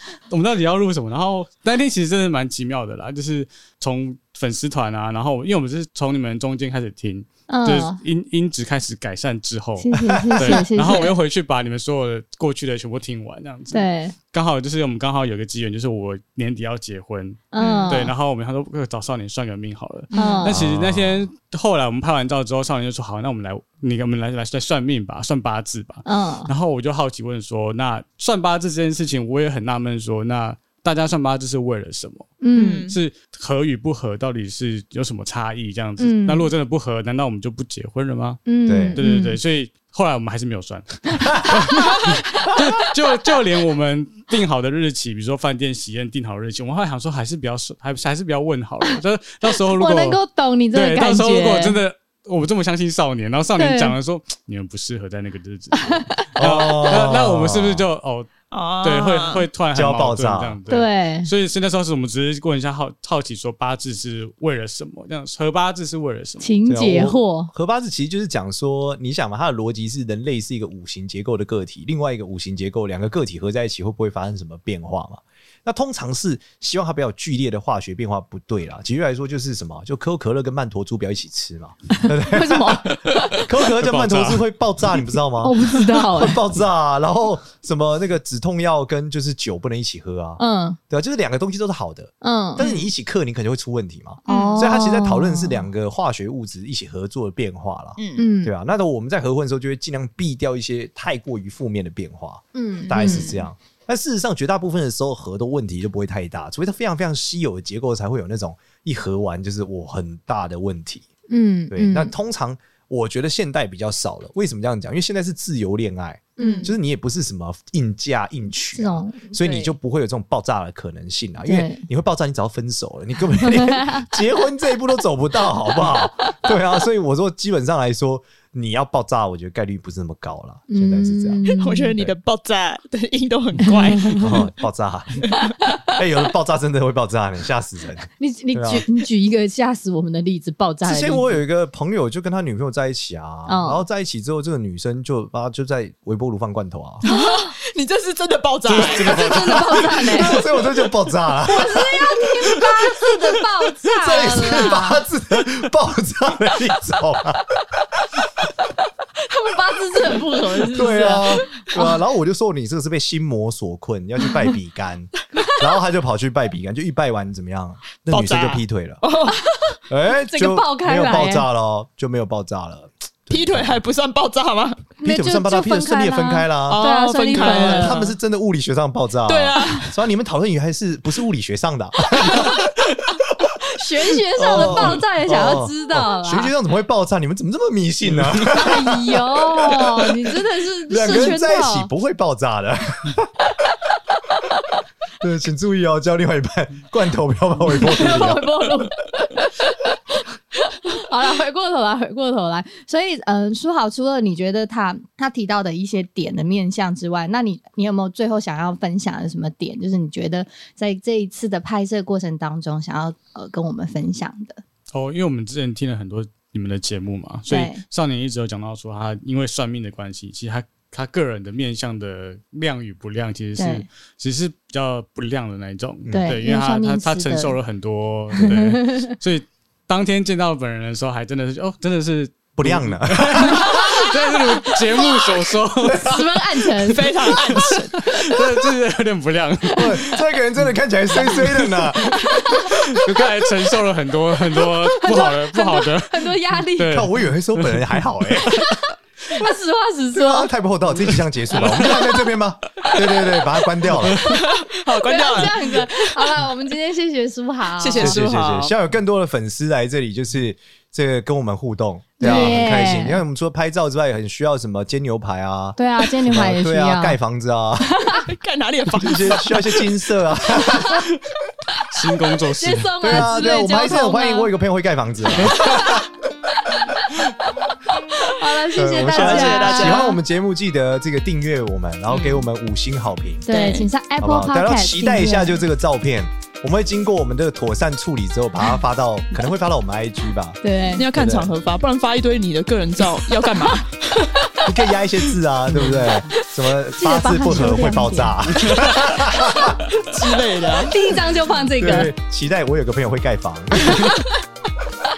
我们到底要录什么？”然后那天其实真的蛮奇妙的啦，就是从粉丝团啊，然后因为我们是从你们中间开始听，就是嗯，音音质开始改善之后，谢谢谢谢对谢，谢。然后我又回去把你们所有的过去的全部听完，这样子。对，刚好就是我们刚好有个机缘，就是我年底要结婚，嗯，对，然后我们他说呃找少年算个命好了。嗯那其实那天后来我们拍完照之后，少年就说：“好，那我们来，你给我们来来来算命吧，算八字吧。”嗯然后我就好奇问说：“那算八字这件事情，我也很纳闷说，那大家上八字是为了什么？嗯，是合与不合到底是有什么差异？这样子，嗯那如果真的不合，难道我们就不结婚了吗？嗯，对对对对，所以后来我们还是没有 算， 就就就连我们定好的日期，比如说饭店喜宴定好的日期，我们后来想说还是不要说，还还是不要问 好了。就是到时候如我果能够懂你这对，个到感时觉。候如果真的我这么相信少年，然后少年对讲了说你们不适合在那个日子，哦 那那我们是不是就哦啊对会会突然很就要矛爆盾炸这样对。对，所以是那时候是我们只是问一下好好奇说八字是为了什么？这样合八字是为了什么？情节货，合八字其实就是讲说，你想嘛，它的逻辑是人类是一个五行结构的个体，另外一个五行结构，两个个体合在一起会不会发生什么变化嘛？那通常是希望它不要有剧烈的化学变化，不对啦。举例来说，就是什么，就可口可乐跟曼陀珠不要一起吃 嘛，为什么？可口可乐跟曼陀珠会爆炸，你不知道吗我？不知 道会哎。爆炸、啊，然后什么那个止痛药跟就是酒不能一起喝啊，嗯对啊，就是两个东西都是好的，嗯，但是你一起克，你肯定会出问题嘛。哦所以他其实在讨论是两个化学物质一起合作的变化啦。嗯，嗯对啊，那我们在合混的时候，就会尽量避掉一些太过于负面的变化，嗯大概是这样。但事实上，绝大部分的时候合的问题就不会太大，除非它非常非常稀有的结构，才会有那种一合完就是我很大的问题。嗯对，那通常我觉得现代比较少了。为什么这样讲？因为现在是自由恋爱，嗯就是你也不是什么硬嫁硬娶、这啊。种所以你对就不会有这种爆炸的可能性啊，因为对你会爆炸，你只要分手了，你根本 连结婚这一步都走不到，好不好？对啊，所以我说基本上来说，你要爆炸，我觉得概率不是那么高啦。现在是这样。样 我觉得你的爆炸的音都很 怪，嗯哦、爆炸！ 哎、有的爆炸真的会爆炸呢，吓死人！你你对啊举你举一个吓死我们的例子，爆炸的之例子。前我有一个朋友就跟他女朋友在一起啊，嗯然后在一起之后，这个女生就啊就在微波炉放罐头 啊，你这是真的爆炸，真的爆炸嘞，所以我这就爆炸了，真的爆 这也是炸啦！八字的爆炸的一种啊。他们八字是很不合，是不是？对，啊， 对啊。然后我就说你这个是被心魔所困，要去拜比 干。然后他就跑去拜比干，就一拜完怎么样？那女生爆就炸劈腿了。 哎，哦 整个就爆开没有来爆哎炸了哦，就没有爆炸了。劈腿还不算爆炸吗？劈那腿不就算爆炸，劈腿顺利的分开了。啦。对啊，哦顺利分开了了。他们是真的物理学上的爆炸。哦对啊，所以你们讨论语还是不是物理学上的啊？ 玄学上的爆炸也想要知道哦啦。玄学上怎么会爆炸？你们怎么这么迷信呢？哎呦，你真的是两个是人圈在一起套。不会爆炸的。 对，请注意哦，叫另外一半罐头不要放微波 炉里哦。微波炉。好了，回过头来，回过头来，所以，嗯，书豪，除了你觉得他他提到的一些点的面向之外，那你你有没有最后想要分享的什么点？就是你觉得在这一次的拍摄过程当中，想要呃跟我们分享的？哦，因为我们之前听了很多你们的节目嘛，所以对少年一直有讲到说，他因为算命的关系，其实他他个人的面相的亮与不亮，其实是对其实是比较不亮的那一种，对对，因因为为他算命他师他的承受了很多， 对，所以当天见到本人的时候，还真的是哦，真的是不亮呢，真的是如节目所说，十分暗沉，非常暗 沉。真的就是有点不亮，对，这个人真的看起来衰衰的 呢，就看来承受了很多很多不好的不好的，很多压力。对看，我以为说本人还 好哎、他实话实对啊，说，太不厚道，这一集像结束了，我们就放在这边吧。对对对，把它关 掉了，好，不关掉要 了。这样子。好 了，我们今天谢谢书豪，谢谢谢谢谢书豪谢，希望有更多的粉丝来这里，就是这个跟我们互动，对啊，对很开心。你看我们除了拍照之外，也很需要什么煎牛排啊，对啊，今天你啊们也需对要啊，盖房子 啊，看哪里的房一子些需要一些金色啊，新工作室接，送对啊啊之对啊，类我们还交是很通欢迎。我有啊。个朋友会盖 房子啊，好了，谢对谢我大家，们下次谢谢大家喜欢我们节目记得这个订阅我们，然后给我们五星好评。对，对请上好嗯不 Apple 好？大家 Podcast 期待一下，订就阅这个照片，我们会经过我们的妥善处理之后，把它发到，可能会发到我们 IG 吧，对你。要看场合发，不然发一堆你的个人照要干嘛？你可以压一些字啊，对不对？什么八字不合会爆炸？之类的啊。 第一张就放这个对，，期待我有个朋友会 盖房，